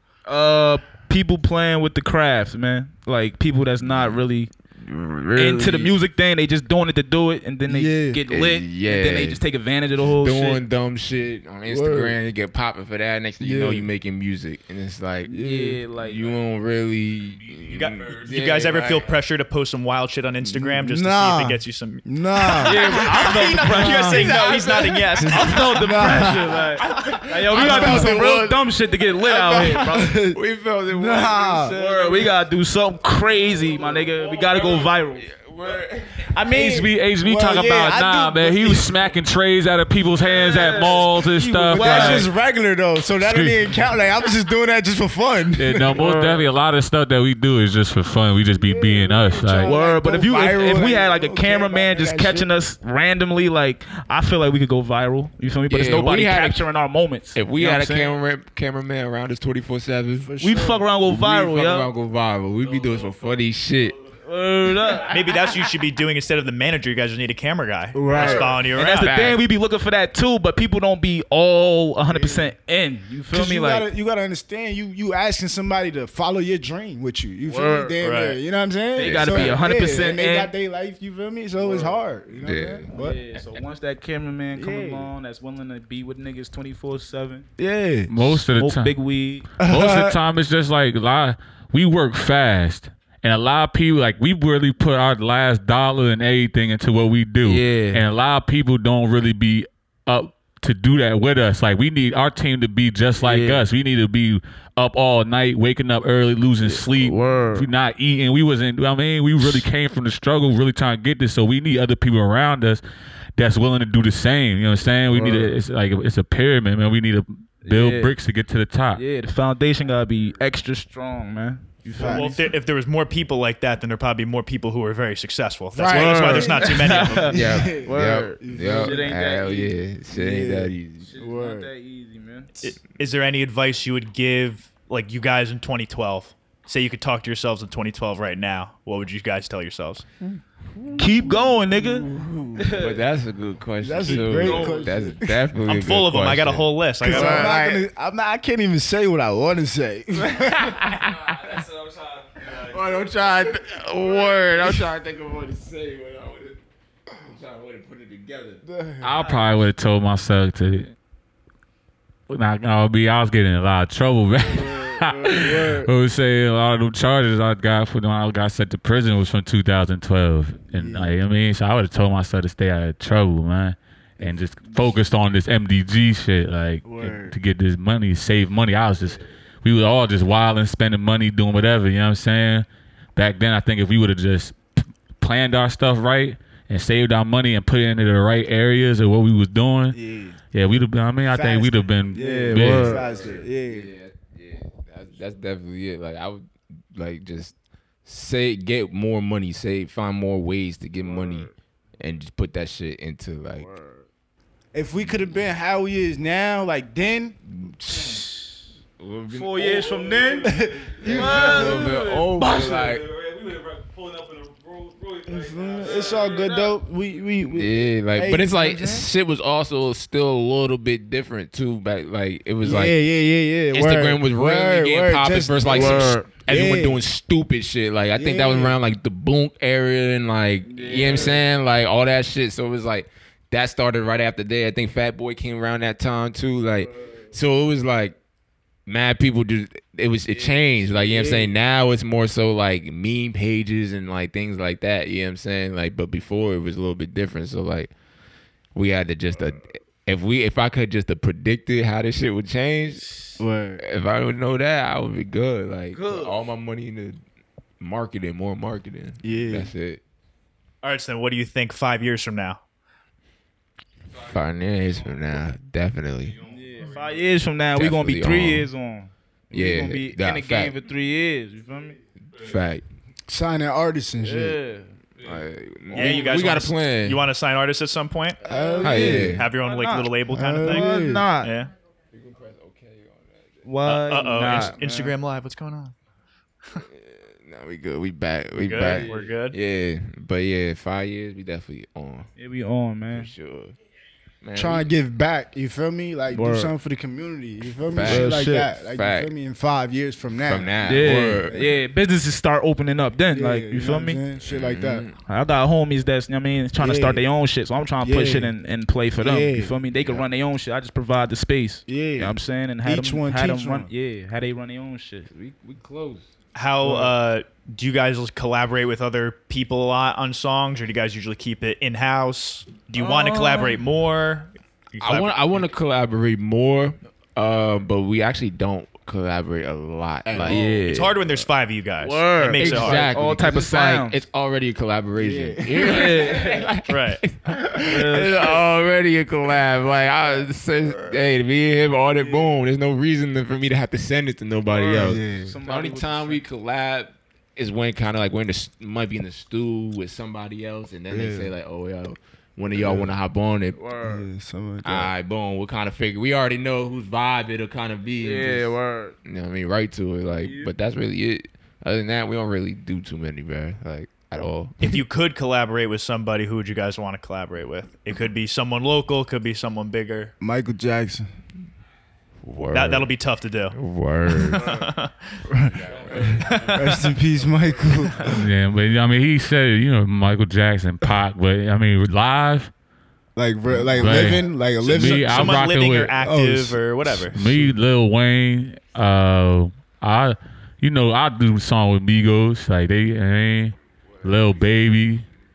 Uh, people playing with the craft, man. Like people that's not really into the Really music thing. They just doing it to do it, and then they Yeah. get Eh, lit. yeah. And then they just take advantage of the whole Doing shit. dumb shit on Instagram, Word. you get popping for that. Next thing you Yeah. know, you making music, and it's like, Yeah, like you don't really. You, got, Mm, you guys ever feel pressure to post some wild shit on Instagram just to see if Nah. it gets you some? Nah. I felt the pressure. You're saying no. He's nodding yes. I felt the pressure. Like, like, yo, we I gotta do felt some it real was- dumb shit to get lit out here, bro. We felt it. Nah. Word, we gotta do something crazy, my nigga. We gotta go viral. I mean, HB, HB well, talk yeah, I about nah, do- man. He was smacking trays out of people's hands at malls and stuff. Well, like- that's just regular though, so that didn't Excuse- even count. Like I was just doing that just for fun. Yeah, no, most definitely a lot of stuff that we do is just for fun. We just be being us. Like, Word, but if you Viral, if, if we like, had like a okay, about cameraman that just shit. catching us randomly, like I feel like we could go viral. You feel me? But it's Yeah, we nobody had a- capturing our moments. If we You know had what a I'm saying? camera cameraman around us twenty four seven, we fuck around go viral, we yo. Go viral. We be doing some funny shit. Word up. Maybe that's what you should be doing instead of the manager. You guys just need a camera guy. Right. Just following you And around. that's the Fact. thing, we be looking for that too, but people don't be all 100% in. You feel 'Cause me? you Like, gotta, you gotta understand you you asking somebody to follow your dream with you. You feel Word, me? Damn right. near, You know what I'm saying? They gotta be 100% yeah, and They in. got their life. You feel me? So it's hard. You know Yeah. what I'm saying? Yeah, so once that cameraman come Yeah. along that's willing to be with niggas 24 7, But yeah, most of the smoke time, big weed. most of the time it's just like a lot we work fast and a lot of people like we really put our last dollar and everything into what we do Yeah. and a lot of people don't really be up to do that with us like we need our team to be just like Yeah. us we need to be up all night waking up early losing sleep Word. we not eating we wasn't i mean we really came from the struggle really trying to get this so we need other people around us that's willing to do the same you know what i'm saying we need a, it's like it's a pyramid man we need to build Yeah. bricks to get to the top Yeah, the foundation gotta be extra strong, man. You feel Well, me? if there, if there was more people like that, then there'd probably be more people who are very successful. That's, Right. why, that's why there's not too many of them. Yeah. Word. Yep. Yep. Shit ain't that Hell easy. yeah. Shit ain't that easy. It's Word. not that easy, man. I- Is there any advice you would give, like you guys in 2012? Say you could talk to yourselves in 2012 right now. What would you guys tell yourselves? Keep going, nigga. But that's a good question. That's a too. great question. That's definitely. I'm a full good of them. I got a question. whole list. I So I'm, got, not gonna, I'm not. I can't even say what I want to say. That's what I'm trying to Word, I'm trying. To th- word, I'm trying to think of what to say. But I would. I'm trying to way to put it together. I probably would have told myself to. Not gonna be, I was getting in a lot of trouble, man. I was saying a lot of them charges I got for when I got sent to prison was from 2012, and like I mean, so I would have told myself to stay out of trouble, man, and just focused on this MDG shit, like and to get this money, save money. I was just, we was all just wilding, spending money, doing whatever. You know what I'm saying? Back then, I think if we would have just planned our stuff right and saved our money and put it into the right areas of what we was doing, yeah, we'd have been. I mean, I think we'd have been. Yeah, big. word. Faster, yeah. Yeah, yeah. That's, that's definitely it. Like I would, like just say get more money, save, find more ways to get money, and just put that shit into like. If we could have been how we is now, like then, Four years from then. a little bit older, oh, like say. We were pulling up in a road, road like, it's all good though. We we, we Yeah, like, Hey, but it's you know like what I'm saying? shit was also still a little bit different too. Back like it was like yeah yeah yeah yeah. Instagram word, was really word, getting word, popping just- versus like some word. st- everyone Yeah. doing stupid shit. Like I think that was Yeah. around like the Blunk area and like you know what I'm saying, like all that shit. So it was like that started right after that. I think Fat Boy came around that time too. Like so it was like mad people do it was it changed like you know what i'm saying now it's more so like meme pages and like things like that you know what i'm saying like but before it was a little bit different so like we had to just uh, if we if i could just have predicted how this shit would change if i would know that i would be good like put all my money into marketing more marketing Yeah. that's it all right, so then what do you think five years from now? five years from now definitely Five years from now, we gonna be Definitely three on. years on. We yeah gonna be that in the fact, game for three years. You feel me? fact signing artists and shit. Yeah. Like, Yeah, you guys we got a wanna- plan You want to sign artists at some point? Hell Hell yeah. Uh, Have your own like not? little label kind Uh, of why thing? not? Yeah. Why? Uh oh. not? Instagram Live. What's going on? Nah, we good. We back. We Good. back. We're good. Yeah, but yeah, five years we definitely on It be on, for man. sure. Man, Trying to give back, you feel me? Like Word. do something for the community, you feel me? Fact. Shit Real like shit. that, like Fact. you feel me? In five years from now, from now, Yeah, word. yeah. Businesses start opening up then. Yeah, like you, know feel what me? I'm saying? Shit like that. I got homies that's you know what I mean trying to Yeah. start their own shit, so I'm trying to put Yeah. shit in and play for them. You Yeah. feel me? They can run their own shit. I just provide the space. Yeah. you know what I'm saying, and had Each them, one had teach them run, one. yeah, how they run their own shit. We we close. How uh, do you guys collaborate with other people a lot on songs, or do you guys usually keep it in house? Do you want to collaborate more? You I collabor- want I want to collaborate more, uh, but we actually don't collaborate a lot. Like, yeah, It's hard when there's five of you guys. It makes exactly. it All type because of it's like, sound. it's already a collaboration. hard. Right. it's already a collab. Like I was say, hey, me and him on it. Boom. There's no reason to- for me to have to send it to nobody else. The only time we collab is when kind of like we're in the s- might be in the stew with somebody else, and then they say like, oh yo, one of y'all want to hop on it. Yeah, something like All that. right, boom. We'll kind of figure. We already know whose vibe it'll kind of be. and just- word. you know what I mean, right to it. Like, but that's really it. Other than that, we don't really do too many, bro. Like at all. if you could collaborate with somebody, who would you guys want to collaborate with? It could be someone local, could be someone bigger. Michael Jackson. Word. That that'll be tough to do. word. Rest in peace, Michael. Yeah, but I mean, he said, you know, Michael Jackson, Pac, but I mean, live, like, re- like Right. living, like a living. me, I'm someone rocking living with- or active oh, or whatever. me, Lil Wayne, uh, I, you know, I do a song with Migos, like they, ain't Lil Baby,